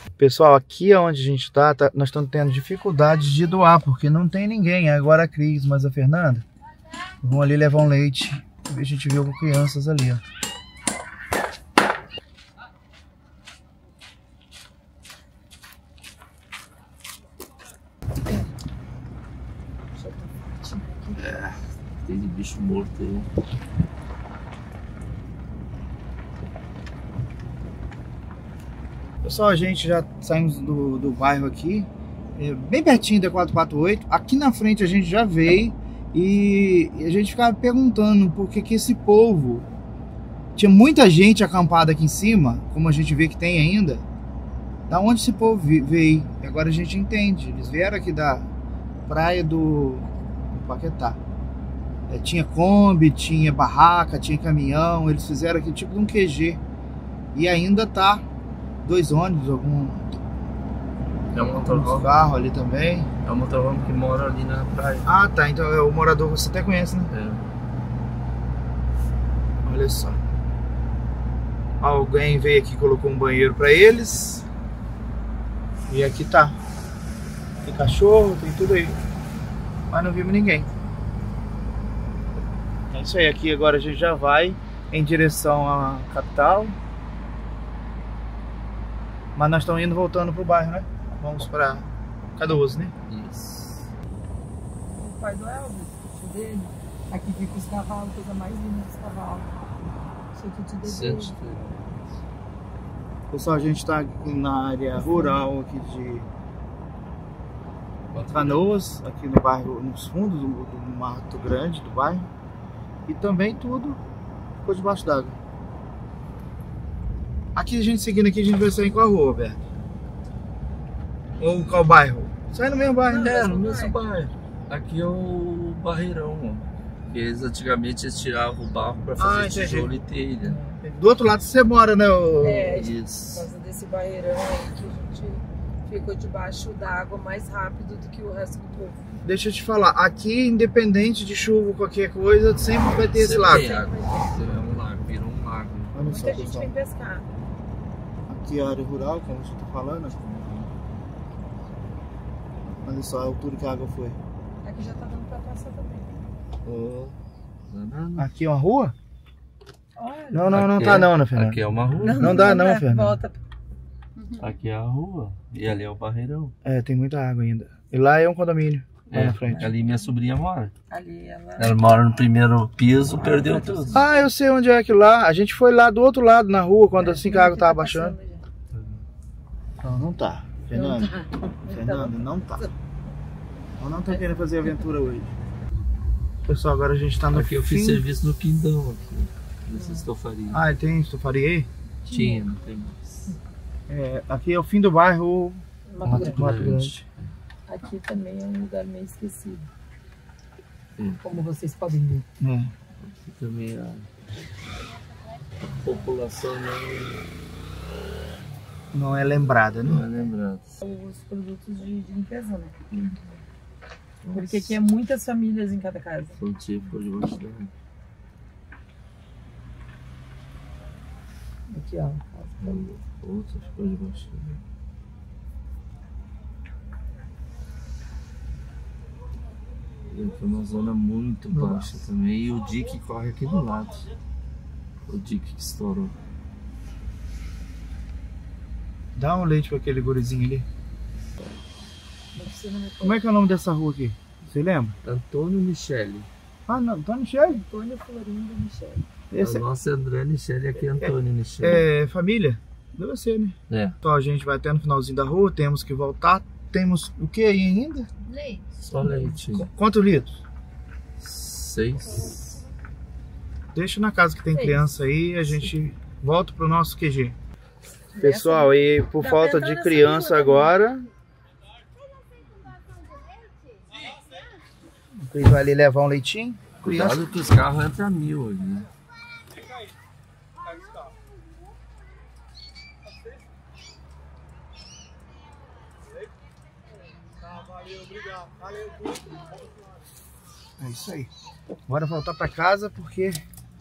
Pessoal, aqui é onde a gente está, nós estamos tendo dificuldade de doar, porque não tem ninguém. Agora a Cris, mas a Fernanda vão ali levar um leite. A gente viu com crianças ali, ó. É, tem de Pessoal, a gente já saímos do, do bairro aqui, é, bem pertinho da 448. Aqui na frente a gente já veio e, a gente ficava perguntando por que, que esse povo. Tinha muita gente acampada aqui em cima, como a gente vê que tem ainda. Da onde esse povo veio? E agora a gente entende. Eles vieram aqui da praia do Paquetá. É, tinha Kombi, tinha barraca, tinha caminhão. Eles fizeram aqui tipo de um QG. E ainda tá dois ônibus, algum É um motorhome. carro ali também. É um motorhome que mora ali na praia. Ah, tá. Então é o morador você até conhece, né? É. Olha só. Alguém veio aqui e colocou um banheiro pra eles. E aqui tá. Tem cachorro, tem tudo aí. Mas não vimos ninguém. É isso aí. Aqui agora a gente já vai em direção à capital. Mas nós estamos indo voltando pro bairro, né? Vamos pra Cadoso, né? Isso. O pai do Elvis, dele. Aqui fica os cavalos, coisa mais linda dos cavalos. Isso aqui te deu. Sente Pessoal, a gente está na área rural aqui de Canoas, aqui no bairro, nos fundos do, do Mato Grande do bairro. E também tudo ficou debaixo d'água. Aqui a gente seguindo aqui, a gente vai sair em qual rua, Roberto? Ou qual bairro? Sai no mesmo bairro, né? É, no mesmo bairro. Aqui é o barreirão, ó. Porque eles antigamente eles tiravam o barro pra fazer Ah, tijolo e telha. Do outro lado você mora, né? ô- É, Isso. por causa desse barreirão aí que a gente ficou debaixo da água mais rápido do que o resto do povo. Deixa eu te falar, aqui, independente de chuva ou qualquer coisa, sempre vai ter esse Sempre lago. tem água. É um lago, virou um lago. Olha só, Muita gente pessoal. vem pescar. Aqui é a área rural, como você está falando. Olha só a altura que a água foi. Aqui já tá dando pra passar também. Aqui é uma rua? Olha. Não, não, não Aqui tá é- não, né, Fernanda? Aqui é uma rua. Não, dá não, Fernanda. Volta. Aqui é a rua. E ali é o barreirão. É, tem muita água ainda. E lá é um condomínio, lá É, na frente. ali minha sobrinha mora. Ali ela. Ela mora no primeiro piso, perdeu tudo. Ah, eu sei onde é que lá. A gente foi lá do outro lado, na rua, quando assim que a água tava baixando. Não, não tá. Fernanda, Fernanda, não tá. Ela não tá querendo fazer aventura hoje. Pessoal, agora a gente tá no Aqui eu fim... fiz serviço no Quindão aqui. Nessa estofaria. Ah, tem estofaria aí? Tinha, não tem mais. É, aqui é o fim do bairro Mato Mato, Grande. Mato Grande. Aqui também é um lugar meio esquecido. como vocês podem ver. É. Aqui também a, a população não, Não é lembrada, não é né? lembrada. Os produtos de, de limpeza, né? Porque aqui é muitas famílias em cada casa. São tipo de bastante. Aqui, ó. Outras coisas. E aqui é uma zona muito baixa também. E o dique corre aqui do lado. O dique que estourou. Dá um leite pra aquele gurizinho ali. Como é que é o nome dessa rua aqui? Você lembra? Antônio Michele. Ah, não, Antônio Michele. Antônio Florindo Michele. Esse o nosso é André Michele aqui é Antônio Michele. é família? Deve ser, né? É. Então a gente vai até no finalzinho da rua, temos que voltar. Temos o que aí ainda? Leite. Só leite. Quantos litros? Seis. Deixa na casa que tem Seis. criança aí, a gente volta pro nosso QG. Pessoal, e por Dá falta de criança agora. O Cris vai ali levar um leitinho. Criança. Cuidado que os carros entram a mil hoje, né? É isso aí. Bora voltar pra casa porque